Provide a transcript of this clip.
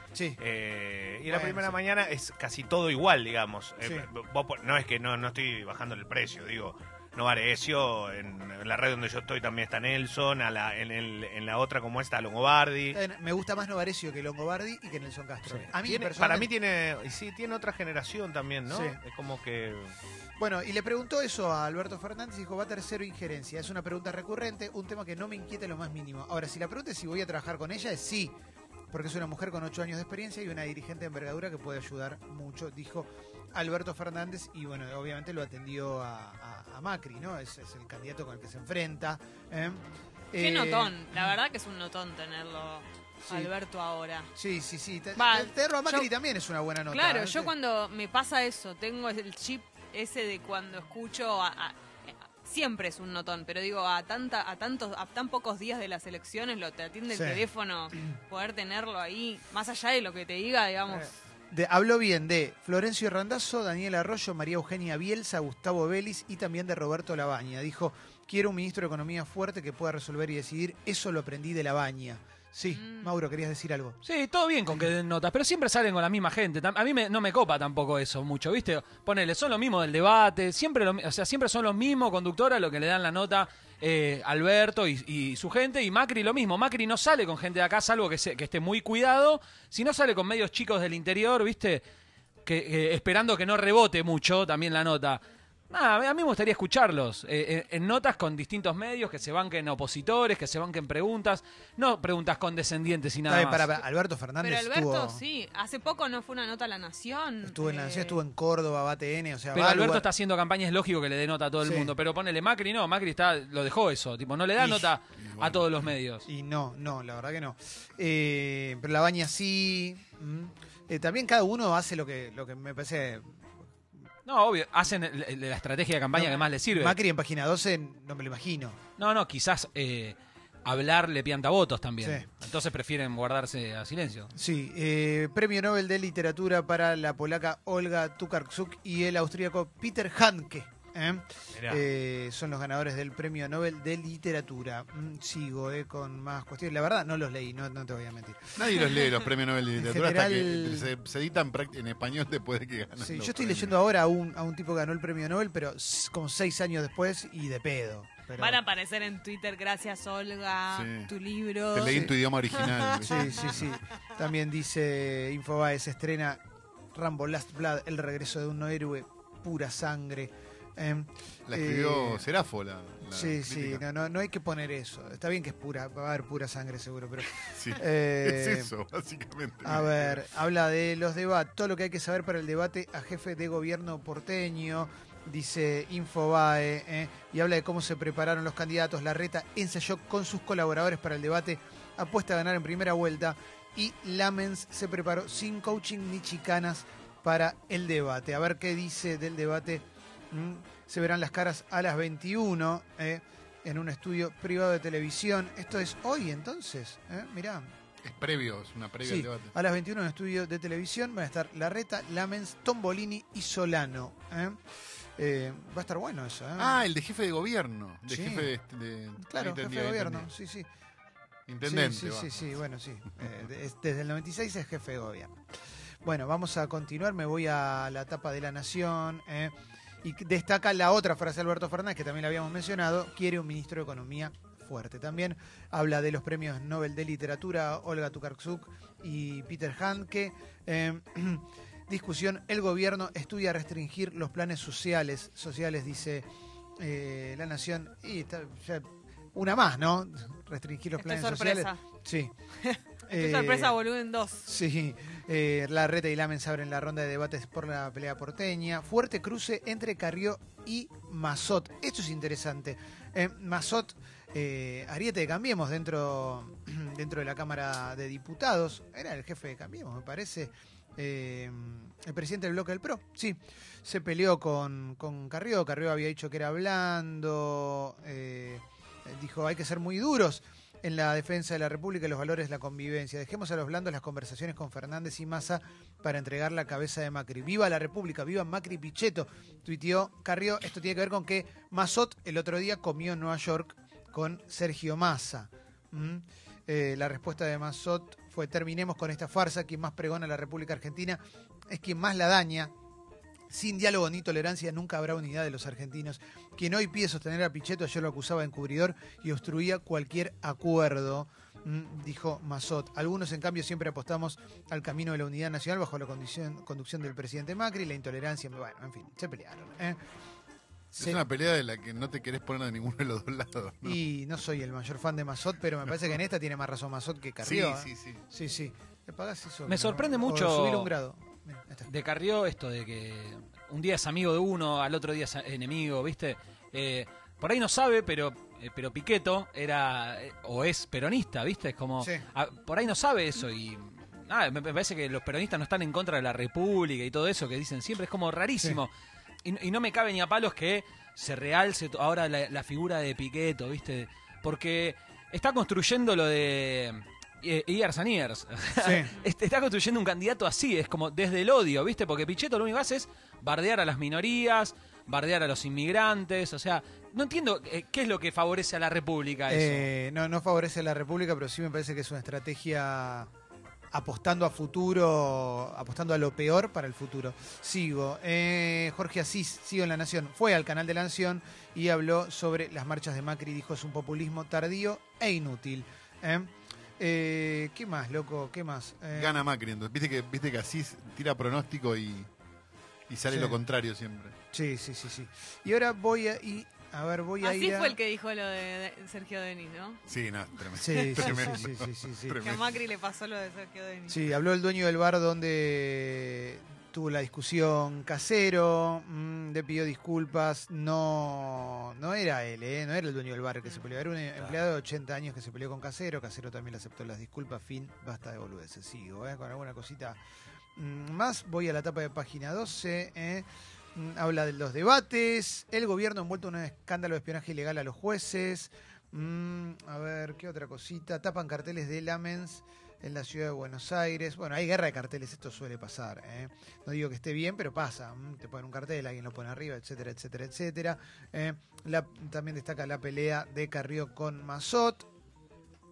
Sí. Eh, y en la Bueno, primera sí. mañana es casi todo igual, digamos. Eh, Sí. vos po- no es que no, no estoy bajando el precio, digo. No Arecio, en, en la red donde yo estoy también está Nelson, a la, en, el- en la otra como esta Longobardi. Está bien, Eh, Me gusta más Novarecio que Longobardi y que Nelson Castro. A mí, Tiene- para mí personalmente- tiene, y sí, tiene otra generación también, ¿no? Sí. Es como que... Bueno, y le preguntó eso a Alberto Fernández y dijo, va tercero injerencia. Es una pregunta recurrente, un tema que no me inquieta lo más mínimo. Ahora, si la pregunta es si voy a trabajar con ella, es sí, porque es una mujer con ocho años de experiencia y una dirigente de envergadura que puede ayudar mucho, dijo Alberto Fernández. Y bueno, obviamente lo atendió a, a- a Macri, ¿no? Es, es el candidato con el que se enfrenta. ¿eh? Qué Eh, notón. La verdad que es un notón tenerlo Sí. Alberto ahora. Sí, sí, sí. Te- Va, te- Tenerlo a Macri yo- también es una buena nota. Claro, ¿eh? yo Sí. cuando me pasa eso, tengo el chip ese de cuando escucho a, a- siempre es un notón, pero digo a tanta a tantos a tan pocos días de las elecciones lo te atiende Sí. el teléfono, poder tenerlo ahí más allá de lo que te diga, digamos. De- habló bien de Florencio Randazzo, Daniel Arroyo, María Eugenia Bielsa, Gustavo Vélez y también de Roberto Labaña. Dijo, quiero un ministro de Economía fuerte que pueda resolver y decidir. Eso lo aprendí de Labaña. Sí, Mm. Mauro, querías decir algo. Sí, todo bien con que den notas, pero siempre salen con la misma gente. Tam- A mí me- no me copa tampoco eso mucho, ¿viste? Ponele, son los mismos del debate, siempre lo mi- o sea, siempre son los mismos conductores a los que le dan la nota eh, Alberto y, y su gente, y Macri lo mismo. Macri no sale con gente de acá, salvo que, se- que esté muy cuidado, si no sale con medios chicos del interior, ¿viste? Que, que esperando que no rebote mucho también la nota. Nada, a mí me gustaría escucharlos eh, en, en notas con distintos medios, que se banquen opositores, que se banquen preguntas, no preguntas condescendientes y nada Está bien, más. pará, pará. Alberto Fernández Pero Alberto estuvo, sí, hace poco no fue una nota a la Nación. estuvo en la eh, nación, estuvo en Córdoba, va TN, o sea, Pero va al Alberto lugar- está haciendo campaña, es lógico que le dé nota a todo el Sí. mundo. Pero ponele Macri, no, Macri está, lo dejó eso, tipo, no le da Y- nota a todos los medios. Y no, no, la verdad que no. Eh, pero la baña sí. mm. Eh, también cada uno hace lo que, lo que me parece No, obvio, hacen el- el- la estrategia de campaña No, que más le sirve. Macri en página 12, no me lo imagino. No, no, quizás eh, hablar le pianta votos también. Sí. Entonces prefieren guardarse a silencio. Sí, eh, premio Nobel de Literatura para la polaca Olga Tukarczuk y el austríaco Peter Hanke. ¿eh? Mirá. Eh, son los ganadores del premio Nobel de Literatura. Mm, sigo eh, con más cuestiones. La verdad, no los leí, no, no te voy a mentir. Nadie los lee los premios Nobel de En Literatura hasta que general- se, se editan práct- en español después de que ganan. Sí, los yo estoy premios. leyendo ahora a un, a un tipo que ganó el premio Nobel, pero s- como seis años después y de pedo. Pero- Van a aparecer en Twitter, gracias Olga, Sí. tu libro. Te leí en tu idioma original. Sí, sí, sí. También dice Infobae, se estrena Rambo Last Blood, el regreso de un no héroe, pura sangre. Em, La eh, escribió Serafo, la, la Sí, sí, crítica. no, no, no hay que poner eso. Está bien que es pura, va a haber pura sangre seguro, pero... Sí, eh, es eso, básicamente. A ver, habla de los debates, todo lo que hay que saber para el debate a jefe de gobierno porteño, dice Infobae, eh, y habla de cómo se prepararon los candidatos. Larreta ensayó con sus colaboradores para el debate, apuesta a ganar en primera vuelta, y Lamens se preparó sin coaching ni chicanas para el debate. A ver qué dice del debate. ¿m? Se verán las caras a las 21 eh, en un estudio privado de televisión. Esto es hoy entonces, eh, mirá. Es previo, es una previa Sí, al debate. a las 21 en el estudio de televisión van a estar Larreta, Lamens, Tombolini y Solano. ¿eh? Eh, va a estar bueno eso. ¿eh? Ah, el de jefe de gobierno. De Sí. jefe de, este, de- claro, ahí jefe te entendí, de ahí gobierno. entendí. Sí, sí. Intendente. Sí, va. sí, sí, sí, bueno, sí. Eh, de- es- desde el 96 es jefe de gobierno. Bueno, vamos a continuar. Me voy a la tapa de la Nación. ¿eh? Y que- destaca la otra frase de Alberto Fernández, que también la habíamos mencionado. Quiere un ministro de Economía fuerte. También habla de los premios Nobel de Literatura, Olga Tukarczuk y Peter Handke. Eh, discusión, el gobierno estudia restringir los planes sociales, sociales dice eh, la Nación. Y está- ya- una más, ¿no? Restringir los Esto es planes sorpresa. sociales. Sí. Esto es Eh, sorpresa, volumen 2. Sí, eh, Larreta y Lamens abren la ronda de debates por la pelea porteña. Fuerte cruce entre Carrió y Mazot. Esto es interesante. Eh, Mazot, eh, Ariete de Cambiemos dentro, dentro de la Cámara de Diputados. Era el jefe de Cambiemos, me parece. Eh, el presidente del bloque del PRO, sí. Se peleó con, con Carrió. Carrió había dicho que era blando. eh, dijo, hay que ser muy duros en la defensa de la República y los valores de la convivencia. Dejemos a los blandos las conversaciones con Fernández y Massa para entregar la cabeza de Macri. ¡Viva la República! ¡Viva Macri y Pichetto! Tuiteó Carrió. Esto tiene que ver con que Mazot el otro día comió en Nueva York con Sergio Massa. ¿Mm? Eh, la respuesta de Massot fue terminemos con esta farsa, quien más pregona a la República Argentina es quien más la daña. Sin diálogo ni tolerancia nunca habrá unidad de los argentinos. Quien hoy pide sostener a Pichetto ayer lo acusaba de encubridor y obstruía cualquier acuerdo, mm, dijo Mazot. Algunos, en cambio, siempre apostamos al camino de la unidad nacional bajo la condición- conducción del presidente Macri, la intolerancia, bueno, en fin, se pelearon. ¿eh? Es una pelea de la que no te querés poner de ninguno de los dos lados. ¿no? Y no soy el mayor fan de Mazot, pero me parece que en esta tiene más razón Mazot que Carrió. sí, ¿eh? sí. sí, sí. ¿Le pagás eso? Me No, sorprende o mucho- subile un grado. de Carrió esto de que un día es amigo de uno, al otro día es enemigo, ¿viste? Eh, por ahí no sabe, pero eh, pero Piqueto era eh, o es peronista, ¿viste? Es como Sí. ah, por ahí no sabe eso y nada, me, me parece que los peronistas no están en contra de la República y todo eso que dicen siempre, es como rarísimo. Y, y no me cabe ni a palos que se realce to- ahora la, la figura de Piqueto, ¿viste? Porque está construyendo lo de eh, Years and Years. Este, está construyendo un candidato así, es como desde el odio, ¿viste? Porque Pichetto lo único que hace es bardear a las minorías, bardear a los inmigrantes, o sea, no entiendo eh, qué es lo que favorece a la República eso. Eh, no, no favorece a la República, pero sí me parece que es una estrategia apostando a futuro, apostando a lo peor para el futuro. Sigo. Eh, Jorge Asís, sigo en La Nación, fue al canal de La Nación y habló sobre las marchas de Macri. Dijo es un populismo tardío e inútil. ¿eh? Eh, ¿Qué más, loco? ¿Qué más? Eh, Gana Macri, entonces. Viste que, viste que así tira pronóstico y, y sale Sí. lo contrario siempre. Sí, sí, sí, sí. Y ahora voy a, y, a ver, voy a Así ir a- fue el que dijo lo de de Sergio Denis, ¿no? Sí, no, tremendo. Sí, sí, sí, Tremendo. sí, sí, sí, sí. Que a Tremendo. Macri le pasó lo de Sergio Denis. Sí, habló el dueño del bar donde tuvo la discusión casero, mm, le pidió disculpas, no, no era él, ¿eh? no era el dueño del bar el que se peleó, era un empleado de 80 años que se peleó con casero, casero también le aceptó las disculpas, fin, basta de boludeces, sigo, ¿eh? con alguna cosita mm, más, voy a la tapa de página 12, ¿eh? Mm, habla de los debates, el gobierno envuelto en un escándalo de espionaje ilegal a los jueces, Mm, a ver, ¿qué otra cosita? Tapan carteles de Lamens en la ciudad de Buenos Aires. Bueno, hay guerra de carteles, esto suele pasar. ¿eh? No digo que esté bien, pero pasa. Mm, te ponen un cartel, alguien lo pone arriba, etcétera, etcétera, etcétera. Eh, la- también destaca la pelea de Carrió con Mazot.